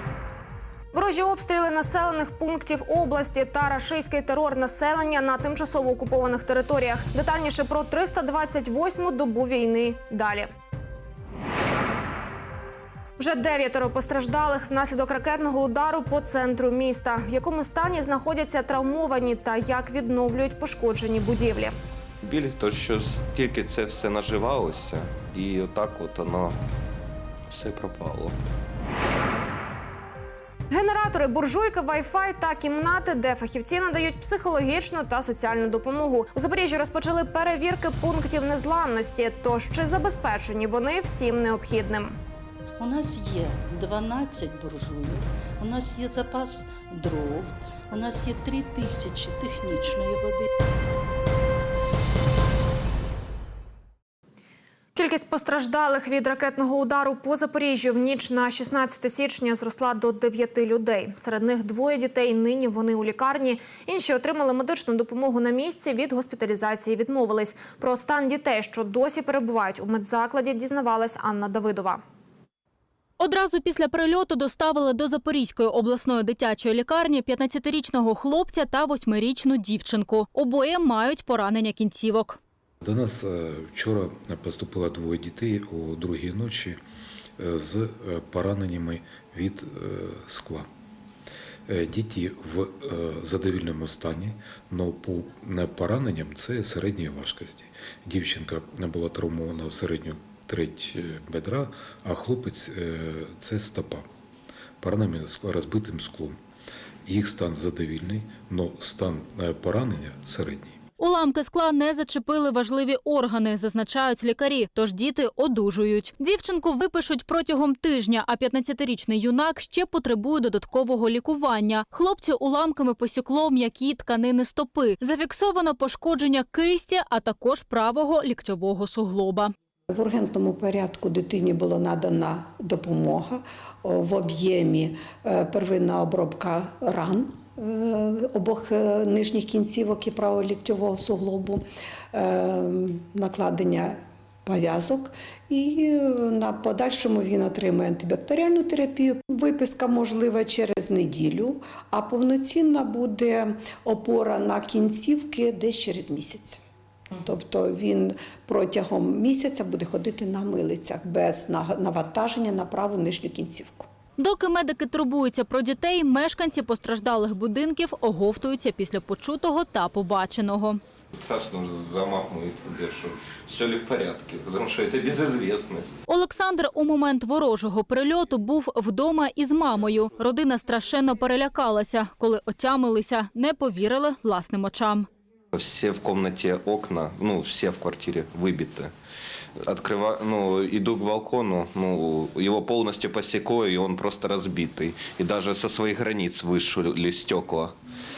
Ворожі обстріли населених пунктів області та рашистський терор населення на тимчасово окупованих територіях. Детальніше про 328-му добу війни. Далі. Вже дев'ятеро постраждалих внаслідок ракетного удару по центру міста. В якому стані знаходяться травмовані та як відновлюють пошкоджені будівлі. Біль, то що стільки це все наживалося, і отак от воно все пропало. Генератори, буржуйки, вай-фай та кімнати, де фахівці надають психологічну та соціальну допомогу. У Запоріжжі розпочали перевірки пунктів незламності. Тож чи забезпечені вони всім необхідним? У нас є 12 буржуїв, у нас є запас дров, у нас є 3 тисячі технічної води. Кількість постраждалих від ракетного удару по Запоріжжю в ніч на 16 січня зросла до 9 людей. Серед них двоє дітей. Нині вони у лікарні. Інші отримали медичну допомогу на місці. Від госпіталізації відмовились. Про стан дітей, що досі перебувають у медзакладі, дізнавалась Анна Давидова. Одразу після прильоту доставили до Запорізької обласної дитячої лікарні 15-річного хлопця та 8-річну дівчинку. Обоє мають поранення кінцівок. До нас е, вчора поступило двоє дітей у другій ночі е, з е, пораненнями від скла. Діти в задовільному стані, але по пораненням це середньої важкості. Дівчинка була травмована в середню треть бедра, а хлопець це стопа. Пораненими розбитим склом. Їх стан задовільний, але стан поранення середній. Уламки скла не зачепили важливі органи, зазначають лікарі. Тож діти одужують. Дівчинку випишуть протягом тижня, а 15-річний юнак ще потребує додаткового лікування. Хлопцю уламками посікло м'які тканини стопи. Зафіксовано пошкодження кисті, а також правого ліктьового суглоба. В ургентному порядку дитині була надана допомога в об'ємі е, первинна обробка ран обох е, нижніх кінцівок і правого ліктьового суглобу, е, накладення пов'язок, і е, на подальшому він отримує антибактеріальну терапію. Виписка можлива через неділю, а повноцінна буде опора на кінцівки десь через місяць. Тобто він протягом місяця буде ходити на милицях без навантаження на праву нижню кінцівку. Доки медики турбуються про дітей, мешканці постраждалих будинків оговтуються після почутого та побаченого. Страшно замахується, де що все ли в порядку, тому що це безізвісність. Олександр у момент ворожого прильоту був вдома із мамою. Родина страшенно перелякалася, коли отямилися, не повірили власним очам. Все в комнате окна, ну, все в квартире выбиты открываю, ну, иду к балкону, ну, его полностью посекло, и он просто разбитый. И даже со своих границ вышли стекла.